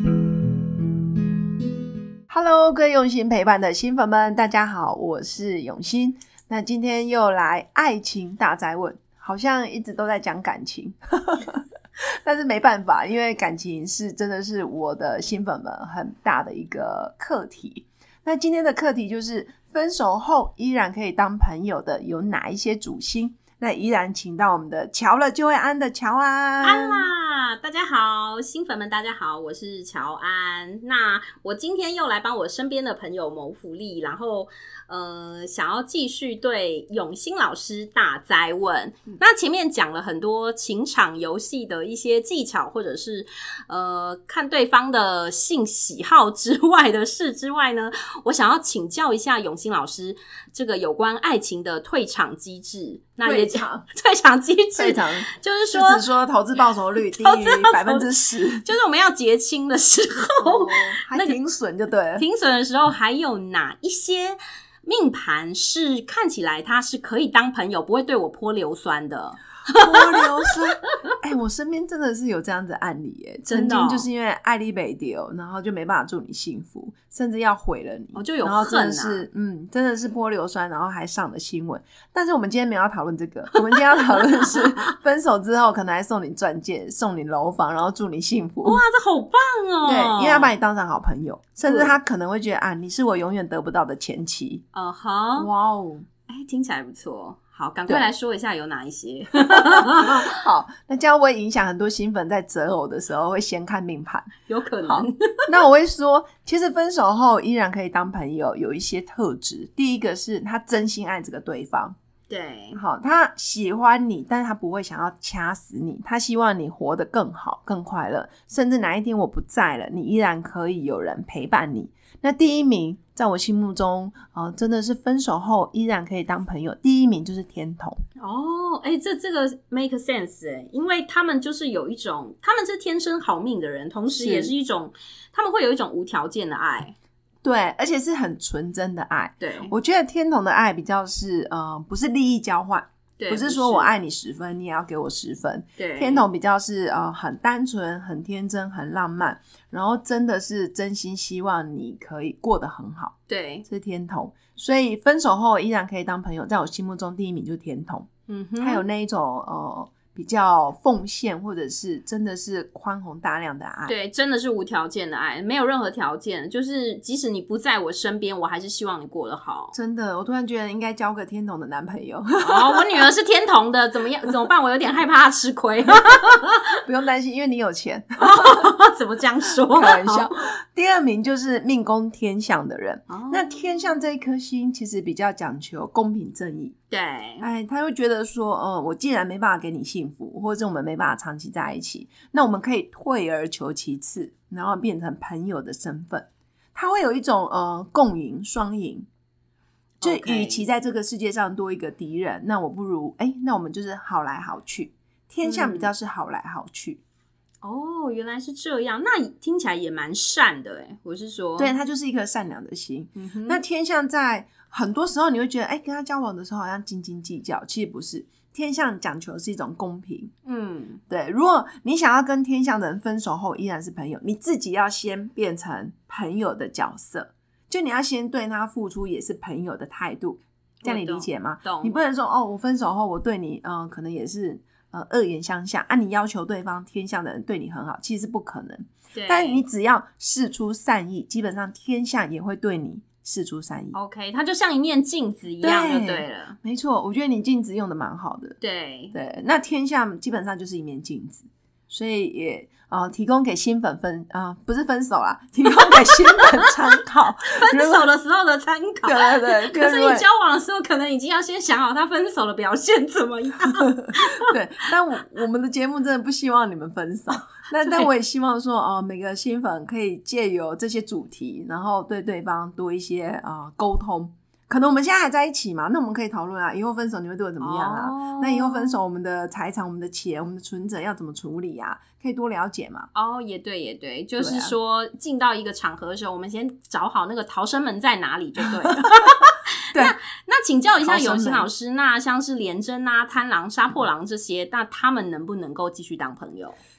Hello，各位用心陪伴的新粉们，大家好，我是永新。那今天又来爱情大灾问，好像一直都在讲感情， 但是没办法，因为感情是真的是我的新粉们很大的一个课题。那今天的课题就是分手后依然可以当朋友的有哪一些主星？那依然请到我们的乔了就会安的乔啊安，安啦！大家好，新粉们，大家好，我是乔安。那我今天又来帮我身边的朋友谋福利，然后呃，想要继续对永兴老师大灾问。嗯那前面讲了很多情场游戏的一些技巧，或者是呃看对方的性喜好之 外的事之外呢，我想要请教一下永兴老师，这个有关爱情的退场机制。那退也讲场， 退场机退制，场就是是说，指说投资报酬率低投资于报酬百分之十，就是我们要结清的时候，哦还挺损就对了。 停损的时候，还有哪一些命盘是看起来他是可以当朋友，不会对我泼硫酸的？泼硫 酸。哎、我身边真的是有这样子的案例、哎，真的哦曾经就是因为爱丽北丢，然后就没办法祝你幸福，甚至要毁了你，哦就有然后真的恨啊是，嗯，真的是泼硫酸，然后还上了新闻。但是我们今天没有要讨论这个， 我们今天要讨论的是分手之后可能还送你钻戒，送你楼房，然后祝你幸福。哇，这好棒哦！对，因为他把你当成好朋友，甚至他可能会觉得啊，你是我永远得不到的前妻。哦哈，哇哦！哎、听起来不错。好，赶对快来说一下有哪一些。 好，那这样会影响很多新粉在择偶的时候会先看命盘。有可好能，那我会说，其实分手后依然可以当朋友，有一些特质。第一个是他真心爱这个对方，对，好，他喜欢你，但是他不会想要掐死你，他希望你活得更好、更快乐，甚至哪一天我不在了，你依然可以有人陪伴你。那第一名，在我心目中，呃，真的是分手后依然可以当朋友，第一名就是天童。哦，哎、这这个 make sense 哎、因为他们就是有一种，他们是天生好命的人，同时是也是一种，他们会有一种无条件的爱，对，而且是很纯真的爱。对，我觉得天童的爱比较是，呃，不是利益交换，对，不是说我，爱你十分，你也要给我十分。对，天童比较是呃很单纯、很天真、很浪漫，然后真的是真心希望你可以过得很好，对，这是天童。所以分手后依然可以当朋友，在我心目中第一名就是天童。嗯哼，还有那一种呃比较奉献或者是真的是宽宏大量的爱，。对，真的是无条件的爱，没有任何条件，就是即使你不在我身边，我还是希望你过得好真的，我突然觉得应该交个天童的男朋友， 哦，我女儿是天童的，怎么样？怎么办？我有点害怕她吃亏， 不用担心，因为你有钱。怎么这样说？开玩 笑。第二名就是命宫天象的人。哦。那天象这一颗星其实比较讲求公平正义，对，哎，他会觉得说，呃，我既然没办法给你幸福，或者我们没办法长期在一起，那我们可以退而求其次，然后变成朋友的身份。他会有一种呃共赢双赢，就 OK 与其在这个世界上多一个敌人，那我不如哎，那我们就是好来好去。天嗯象比较是好来好去，哦，原来是这样，那听起来也蛮善的哎。我是说，对，，它就是一颗善良的心。嗯哼，那天象在很多时候你会觉得，哎、跟他交往的时候好像斤斤计较，其实不是。天象讲求的是一种公平，嗯，对。如果你想要跟天象的人分手后依然是朋友，你自己要先变成朋友的角色，就你要先对他付出也是朋友的态度，这样你我懂理解吗？懂你不能说哦，我分手后我对你，嗯、可能也是呃恶言相向啊，你要求对方天象的人对你很好，其实是不可能。对，但你只要事出善意，基本上天象也会对你事出善意。 OK，它就像一面镜子一样就对对了。没错，我觉得你镜子用的蛮好的。对，对，那天下基本上就是一面镜子，所以也呃提供给新粉分啊、不是分手啦，提供给新粉参 考。分手的时候的参考。对对对，可是各位你交往的时候，可能已经要先想好他分手的表现怎么样。对，但我我们的节目真的不希望你们分 手。那但我也希望说，呃，每个新粉可以借由这些主题，然后对对方多一些啊沟通，可能我们现在还在一起嘛，那我们可以讨论啊，以后分手你会对我怎么样啊？哦那以后分手，我们的财产、我们的钱、我们的存折要怎么处理啊？可以多了解嘛。哦，也对，也对，就对是啊说进到一个场合的时候，我们先找好那个逃生门在哪里就对了。 对那那请教一下逃生有门心老师，那像是廉贞啊、贪狼、杀破狼这些，那他们能不能够继续当朋友？